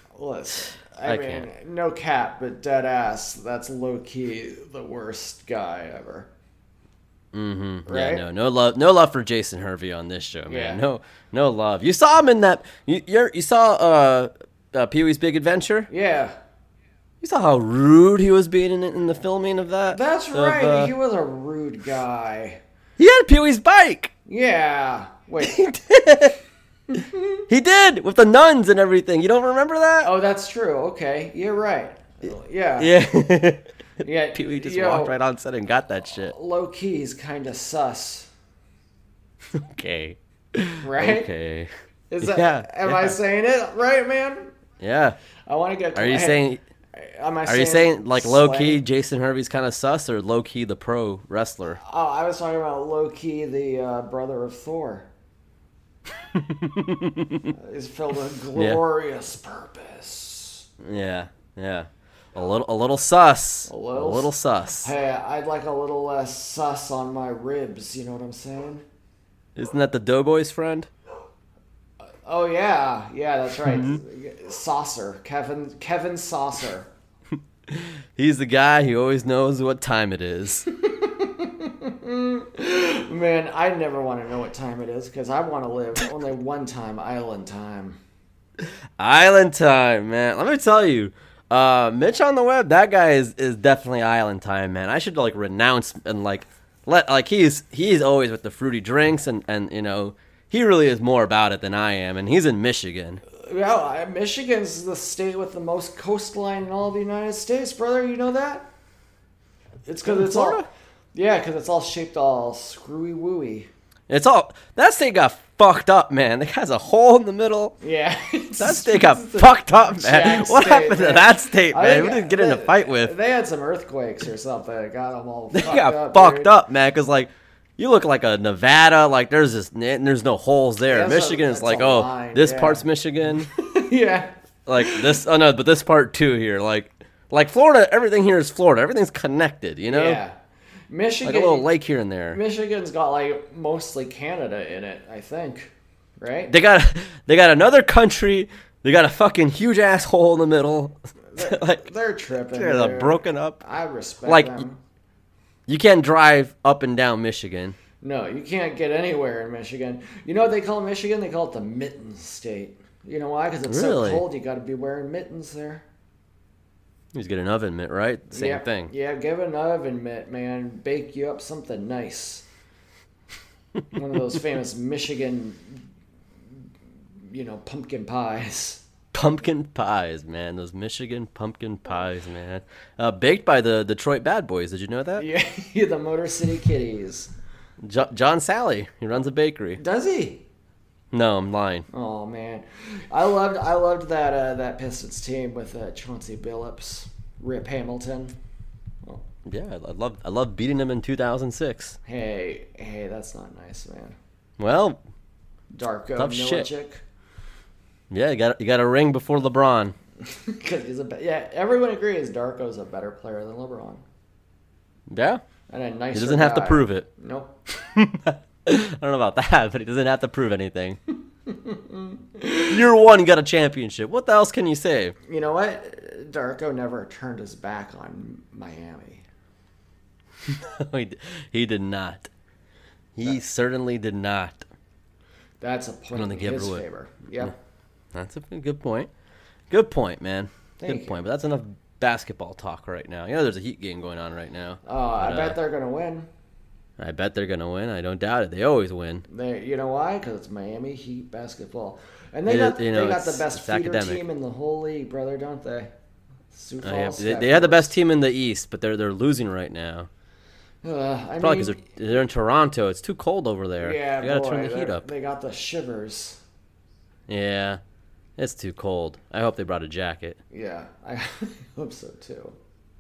Look, I, I mean, can't. no cap, but dead ass. That's low key the worst guy ever. Mm-hmm. Right? yeah, no, no love, no love for Jason Hervey on this show, man. Yeah. No, no love. You saw him in that. You you're, you saw uh, uh Pee Wee's Big Adventure. Yeah, You saw how rude he was being in, in the filming of that. that's of, right. uh, he was a rude guy. he had Pee Wee's bike. Yeah. Wait. He did. he did with the nuns and everything. You don't remember that? oh, that's true. Okay, you're right. Yeah. Yeah. Yeah. Pee Wee just yo, walked right on set and got that shit. Low key's kind of sus, Okay. right? Okay. Is that? Yeah, am I yeah. saying it right, man? Yeah. I want to get. Are you hey, saying? Am I Are you saying like low key Jason Hervey's kind of sus or low key the pro wrestler? Oh, I was talking about Loki, the uh, brother of Thor. is filled with glorious purpose. Yeah, yeah. A little, a little sus. A little little, sus. Hey, I'd like a little less sus on my ribs. You know what I'm saying? Isn't that the Doughboy's friend? Oh yeah, yeah, that's right. Saucer, Kevin, Kevin Saucer. He's the guy who always knows what time it is. Man, I never want to know what time it is because I want to live only one time, island time. island time, man. Let me tell you, uh, Mitch on the web. That guy is is definitely island time, man. I should like renounce and like let like he's he's always with the fruity drinks and and you know he really is more about it than I am, and he's in Michigan. Yeah, I- Michigan's the state with the most coastline in all the United States, brother. You know that? It's because it's all. Florida? Yeah, because it's all shaped all screwy wooey. It's all that state got fucked up, man. That has a hole in the middle. Yeah, That state got fucked up, man. Jack What state, happened to man. that state, I man? think We didn't get in a they- fight with. They had some earthquakes or something. that Got them all. They fucked got up, fucked dude. up, man. Because like, you look like a Nevada. Like there's this, and there's no holes there. That's a- Michigan is that's like, a oh, line, this yeah. part's Michigan. yeah, like this, oh no, but this part too here. Like, like Florida. Everything here is Florida. Everything's connected. You know, yeah. Michigan. like a little lake here and there. Michigan's got like mostly Canada in it, I think. Right? They got, they got another country. They got a fucking huge asshole in the middle. like They're tripping. they're dude. broken up. I respect like, them. You can't drive up and down Michigan. No, you can't get anywhere in Michigan. You know what they call Michigan? They call it the mitten state. You know why? Because it's Really? so cold, you got to be wearing mittens there. He's get an oven mitt, right? Same yeah. thing. Yeah, give an oven mitt, man. Bake you up something nice. One of those famous Michigan, you know, pumpkin pies. Pumpkin pies, man. Those Michigan pumpkin pies, man. Uh, baked by the Detroit Bad Boys. Did you know that? Yeah, the Motor City Kitties. Jo- John Sally. He runs a bakery. Does he? No, I'm lying. Oh man, I loved I loved that uh, that Pistons team with uh, Chauncey Billups, Rip Hamilton. Yeah, I love I love beating him in 2006. Hey, hey, that's not nice, man. Well, Darko Tough shit. Milicic, yeah, you got you got a ring before LeBron. because he's a be- yeah. Everyone agrees Darko's a better player than LeBron, Yeah, and a nicer. he doesn't have to guy. prove it. Nope. I don't know about that, but he doesn't have to prove anything. Year one, he got a championship. What else can you say? You know what? Darko never turned his back on Miami. he, d- he did not. He certainly did not. That's a point don't in think he ever his would. favor. Yep. That's a good point. Good point, man. Thank good you. point. But that's enough basketball talk right now. You know, there's a Heat game going on right now. Uh, I But, uh, bet they're gonna win. I bet they're gonna win. I don't doubt it. They always win. They, you know why? Because it's Miami Heat basketball, and they It is- got you know, they got the it's- best it's feeder academic. team in the whole league, brother, don't they? Sioux Uh, yeah, Falls they, got- they had the best team in the East, but they're they're losing right now. Ugh, I Probably mean, because they're, they're in Toronto. It's too cold over there. yeah, they gotta boy, turn the heat they're- up. They got the shivers. Yeah, it's too cold. I hope they brought a jacket. Yeah, I hope so too.